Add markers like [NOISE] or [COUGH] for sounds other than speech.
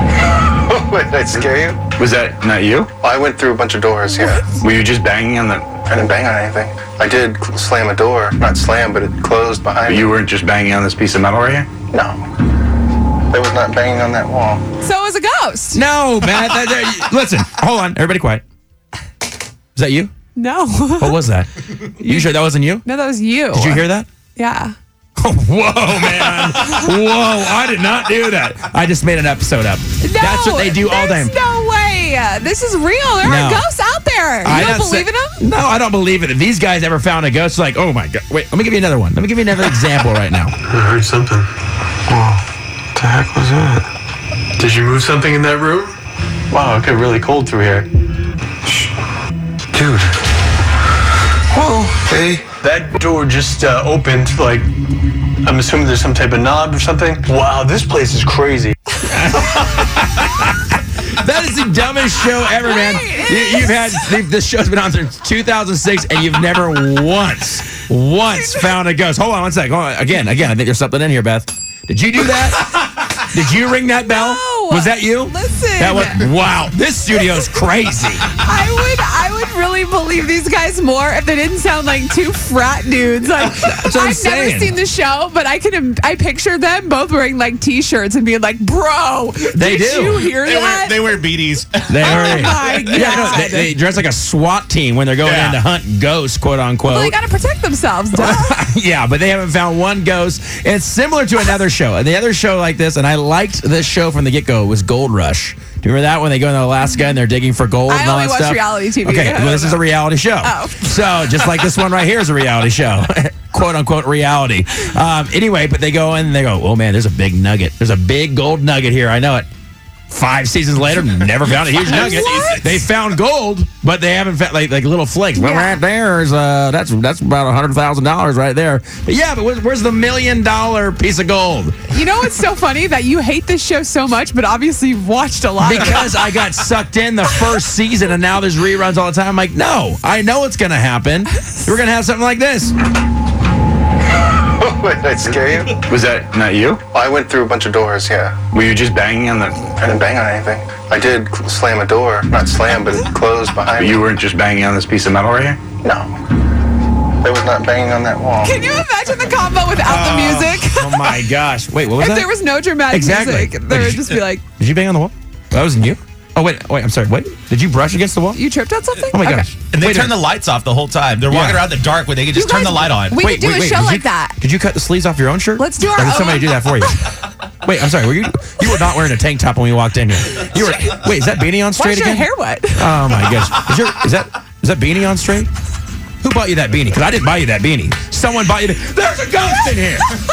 did that scare you? Was that not you? I went through a bunch of doors, yeah. Were you just banging on the? I didn't bang on anything. I did cl- slam a door. Not slam, but it closed behind You weren't just banging on this piece of metal right here. me. No. There was not banging on that wall. [LAUGHS] So is a ghost. No, man. that- that- [LAUGHS] listen, hold on. Everybody quiet. Is that you? No. What was that? You sure that wasn't you? [LAUGHS] no, that was you. Did you hear that? [LAUGHS] Yeah. Whoa, man. Whoa, I did not do that. I just made an episode up. That's what they do all day. there's No way. This is real. There are No. ghosts out there. You I don't don't believe in say- them? No, I don't believe it. If these guys ever found a ghost, like, oh my god. Wait, let me give you another one. Let me give you another example right now. I heard something. Wow, what the heck was that? Did you move something in that room? Wow, it got really cold through here. Dude. Whoa. Hey. That door just uh, opened, like, I'm assuming there's some type of knob or something. Wow, this place is crazy. That is the dumbest show ever, man. You, you've had this show's been on since 2006, and you've never once, [LAUGHS] once found a ghost. Hold on one sec. Hold on. Again, again. I think there's something in here, Beth. Did you do that? [LAUGHS] Did you ring that bell? No. Was that you? Listen. That was wow. This studio's crazy. I would I would really believe these guys more if they didn't sound like two frat [LAUGHS] dudes. Like I've what I'm never saying. seen the show, but I can im- I picture them both wearing like t-shirts and being like, "Bro, They did do. you hear They that?" wear, they wear beaties. They already. Oh my Yeah, no, they, God. they dress like a SWAT team when they're going Yeah. in to hunt ghosts, quote unquote. Well, they gotta protect [LAUGHS] themselves. duh. yeah, but they haven't found one ghost. It's similar to another show. And the other show like this, and I liked this show from the get go, was Gold Rush. Do you remember that when they go into Alaska and they're digging for gold I and all only that watch stuff? reality TV. Okay, I well, don't this is a reality show. Oh. So just like this one right here is a reality show. [LAUGHS] quote unquote reality. Um, anyway, but they go in and they go, oh man, there's a big nugget. There's a big gold nugget here. I know it. Five seasons later, never found a huge nugget. [LAUGHS] What? They found gold, but they haven't found like like little flakes. Well, Yeah. right there is uh that's that's about hundred thousand dollars right there. But yeah, but where's, where's the million dollar piece of gold? You know what's so funny that you hate this show so much, but obviously you've watched a lot. of it. Because I got sucked in the first season, and now there's reruns all the time. I'm like, no, I know it's gonna happen. We're gonna have something like this. Wait, did that scare you? Was that not you? I went through a bunch of doors, yeah. Were you just banging on the? I didn't bang on anything. I did cl- slam a door. Not slam, but it closed behind You me. weren't just banging on this piece of metal right here. No. There was not banging on that wall. Can you imagine the combo without [LAUGHS] the music? Oh my gosh! Wait, what was that? if there was no dramatic Exactly. music, there would just be like, Did you bang on the wall? That wasn't you. Oh wait, wait. I'm sorry. What? Did you brush against the wall? "You tripped on something?" Oh my Okay. gosh! And they Wait a turn the minute. lights off the whole time. They're walking Yeah. around in the dark where they can just You turn guys- the light on. we- Wait, could do a show did you- like that. Did you cut the sleeves off your own shirt? Let's do Or our did somebody own- do that [LAUGHS] for you? Wait, I'm sorry. Were you you were not wearing a tank top when we walked in here? You were. Wait, is that beanie on Why straight is your again? hair wet? Oh my gosh! Is, your, is that is that beanie on straight? Who bought you that beanie? Because I didn't buy you that beanie. Someone bought you. The, there's a ghost in [LAUGHS] here.